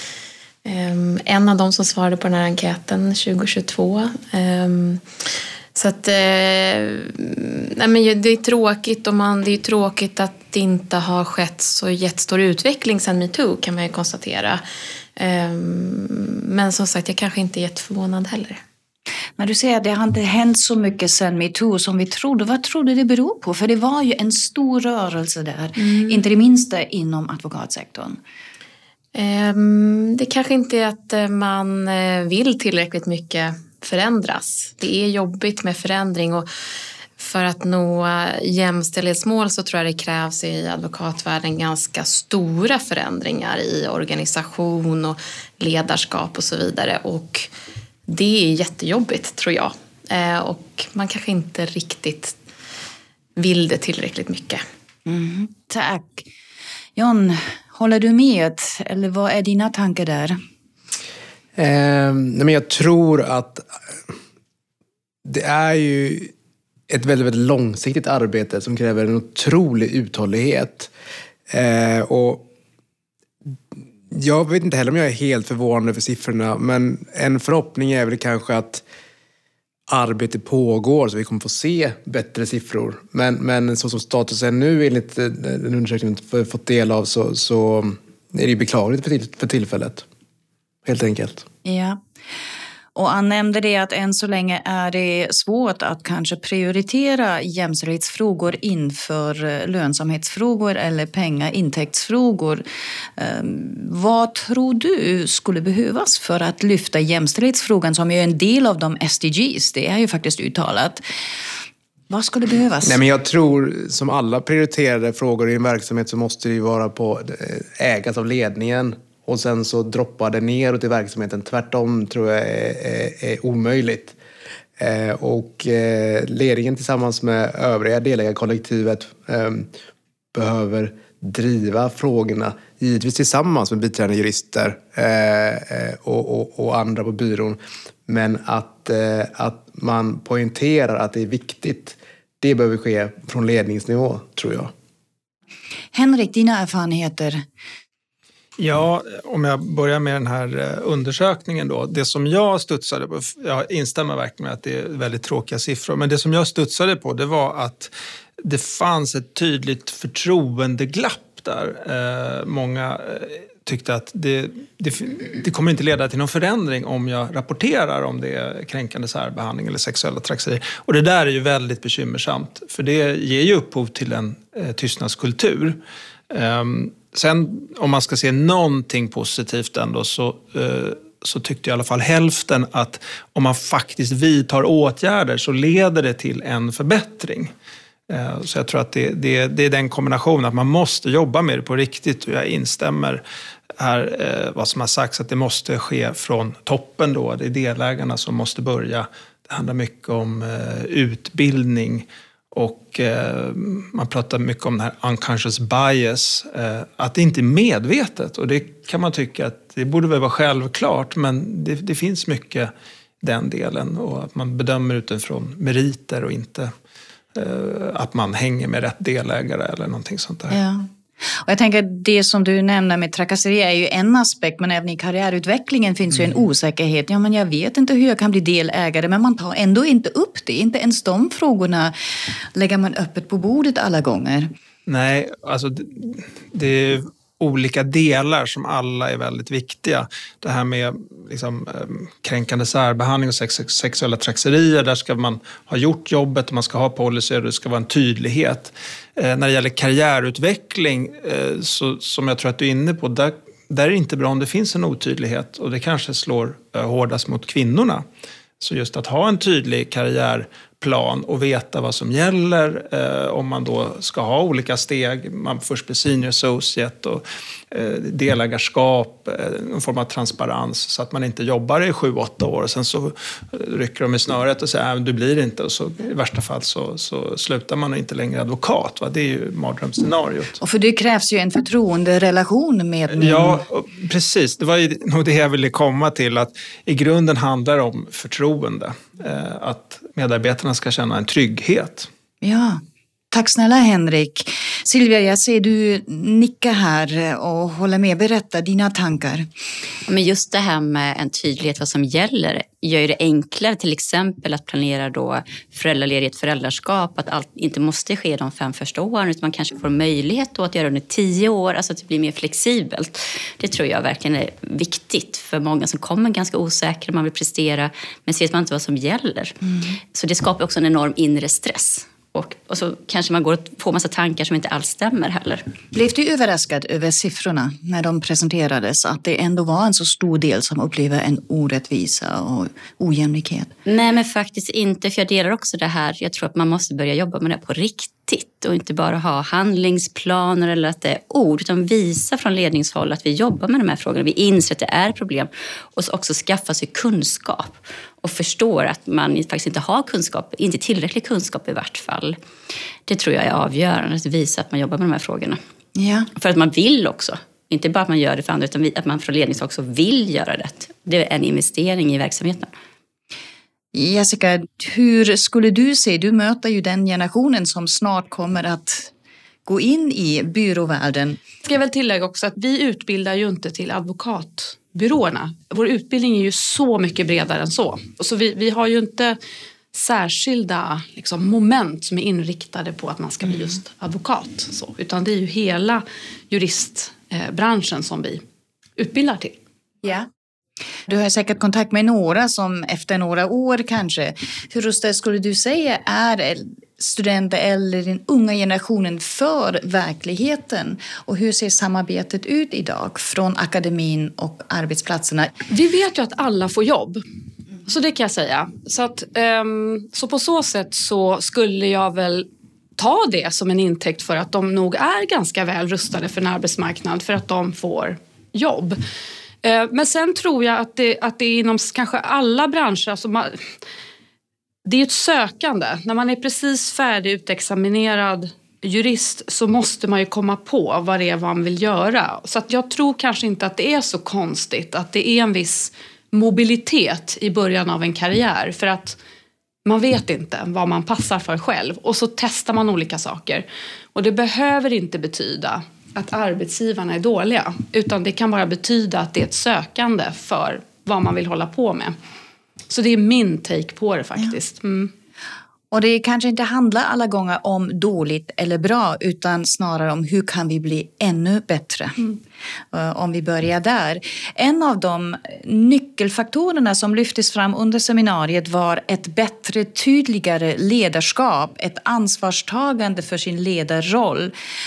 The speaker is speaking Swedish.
en av dem som svarade på den här enkäten 2022. Ehm, så att, eh, nej men det är tråkigt och man, det är tråkigt att det inte har skett så jättestor utveckling sedan metoo kan man ju konstatera. Ehm, men som sagt, jag kanske inte är jätteförvånad heller. När du säger att det har inte hänt så mycket sedan metoo som vi trodde, vad tror du det beror på? För det var ju en stor rörelse där, mm. inte det minsta inom advokatsektorn. Ehm, det kanske inte är att eh, man eh, vill tillräckligt mycket förändras. Det är jobbigt med förändring och för att nå jämställdhetsmål så tror jag det krävs i advokatvärlden ganska stora förändringar i organisation och ledarskap och så vidare. Och det är jättejobbigt tror jag. Eh, och man kanske inte riktigt vill det tillräckligt mycket. Mm, tack. John, håller du med? Eller vad är dina tankar där? Eh, men jag tror att det är ju ett väldigt, väldigt långsiktigt arbete som kräver en otrolig uthållighet. Eh, och jag vet inte heller om jag är helt förvånad över siffrorna, men en förhoppning är väl kanske att arbete pågår så vi kommer få se bättre siffror. Men, men så som status är nu enligt eh, den undersökningen vi fått del av så, så är det beklagligt för, för tillfället. Helt enkelt. Ja. Och han nämnde det att än så länge är det svårt att kanske prioritera jämställdhetsfrågor inför eh, lönsamhetsfrågor eller pengaintäktsfrågor. Ehm, vad tror du skulle behövas för att lyfta jämställdhetsfrågan som är en del av de SDGs? Det är ju faktiskt uttalat. Vad skulle behövas? Nej, men jag tror, som alla prioriterade frågor i en verksamhet så måste det ju vara på eh, ägas av ledningen och sen så droppar det neråt i verksamheten. Tvärtom tror jag är, är, är omöjligt. Eh, och eh, ledningen tillsammans med övriga delägarkollektivet eh, behöver driva frågorna, givetvis tillsammans med biträdande jurister eh, eh, och, och, och, andra på byrån. Men att, eh, att man poängterar att det är viktigt, det behöver ske från ledningsnivå, tror jag. Henrik, dina erfarenheter? Ja, om jag börjar med den här eh, undersökningen då. Det som jag studsade på, jag instämmer verkligen med att det är väldigt tråkiga siffror, men det som jag studsade på det var att det fanns ett tydligt förtroendeglapp där. Eh, många eh, tyckte att det, det, det, kommer inte leda till någon förändring om jag rapporterar om det är kränkande särbehandling eller sexuella trakasserier. Och det där är ju väldigt bekymmersamt, för det ger ju upphov till en eh, tystnadskultur. Um, Sen om man ska se någonting positivt ändå så, eh, så tyckte i alla fall hälften att om man faktiskt vidtar åtgärder så leder det till en förbättring. Eh, så jag tror att det, det, det är den kombinationen, att man måste jobba med det på riktigt. Och jag instämmer här eh, vad som har sagts, att det måste ske från toppen då. Det är delägarna som måste börja. Det handlar mycket om utbildning och eh, man pratar mycket om den här unconscious bias, eh, att det inte är medvetet. Och det kan man tycka att det borde väl vara självklart, men det, det finns mycket den delen. Och att man bedömer utifrån meriter och inte eh, att man hänger med rätt delägare eller någonting sånt där. Ja. Och jag tänker det som du nämner med trakasserier är ju en aspekt men även i karriärutvecklingen finns mm. ju en mm. osäkerhet. Ja men jag vet inte hur jag kan bli delägare men man tar ändå inte upp det. Inte ens de frågorna lägger man öppet på bordet alla gånger. Nej, alltså det, det olika delar som alla är väldigt viktiga. Det här med liksom, ehm, kränkande särbehandling och sex, sexuella trakasserier, där ska man ha gjort jobbet, man ska ha policy och det ska vara en tydlighet. Eh, när det gäller karriärutveckling, eh, så, som jag tror att du är inne på, där, där är det inte bra om det finns en otydlighet och det kanske slår eh, hårdast mot kvinnorna. Så just att ha en tydlig karriärplan och veta vad som gäller eh, om man då ska ha olika steg. Man först blir senior associate och delägarskap, eh, någon form av transparens så att man inte jobbar i sju, åtta år och sen så rycker de i snöret och säger att du blir inte och så i värsta fall så, så slutar man och inte längre advokat. Va? Det är ju mardrömsscenariot. Och för det krävs ju en förtroenderelation med... Ja, precis. Det var nog det jag ville komma till att i grunden handlar det om förtroende. Eh, att medarbetarna ska känna en trygghet. Ja. Tack snälla Henrik. Silvia, jag ser du nicka här och håller med. Berätta dina tankar. Men just det här med en tydlighet vad som gäller gör det enklare till exempel att planera då föräldraledighet, föräldraskap, att allt inte måste ske de fem första åren utan man kanske får möjlighet att göra det under tio år, alltså att det blir mer flexibelt. Det tror jag verkligen är viktigt för många som kommer ganska osäkra, man vill prestera men ser man inte vad som gäller. Mm. Så det skapar också en enorm inre stress Och, och så kanske man går och får massa tankar som inte alls stämmer heller. Blev du överraskad över siffrorna när de presenterades? Att det ändå var en så stor del som upplever en orättvisa och ojämlikhet? Nej, men faktiskt inte. För jag delar också det här. Jag tror att man måste börja jobba med det på riktigt och inte bara ha handlingsplaner eller att det är ord, utan visa från ledningshåll att vi jobbar med de här frågorna. Vi inser att det är problem och också skaffa sig kunskap och förstår att man faktiskt inte har kunskap, inte tillräcklig kunskap i vart fall. Det tror jag är avgörande, att visa att man jobbar med de här frågorna. Ja. För att man vill också. Inte bara att man gör det för andra, utan att man från ledningshåll också vill göra det. Det är en investering i verksamheten. Jessica, hur skulle du se, du möter ju den generationen som snart kommer att gå in i byråvärlden. Ska jag väl tillägga också att vi utbildar ju inte till advokatbyråerna. Vår utbildning är ju så mycket bredare än så. Så vi, vi har ju inte särskilda liksom, moment som är inriktade på att man ska bli just advokat. Så, utan det är ju hela juristbranschen som vi utbildar till. Ja. Du har säkert kontakt med några som efter några år kanske. Hur skulle du säga är studenter eller den unga generationen för verkligheten? Och hur ser samarbetet ut idag från akademin och arbetsplatserna? Vi vet ju att alla får jobb. Så det kan jag säga. Så, att, um, så på så sätt så skulle jag väl ta det som en intäkt för att de nog är ganska väl rustade för en arbetsmarknad för att de får jobb. Uh, men sen tror jag att det, att det är inom kanske alla branscher, alltså man, det är ett sökande. När man är precis färdig utexaminerad jurist så måste man ju komma på vad det är man vill göra. Så att jag tror kanske inte att det är så konstigt att det är en viss mobilitet i början av en karriär. För att man vet inte vad man passar för själv och så testar man olika saker. Och det behöver inte betyda att arbetsgivarna är dåliga utan det kan bara betyda att det är ett sökande för vad man vill hålla på med. Så det är min take på det faktiskt. Mm. Och det kanske inte handlar alla gånger om dåligt eller bra utan snarare om hur kan vi bli ännu bättre. Mm. Om vi börjar där. En av de nyckelfaktorerna som lyftes fram under seminariet var ett bättre, tydligare ledarskap, ett ansvarstagande för sin ledarroll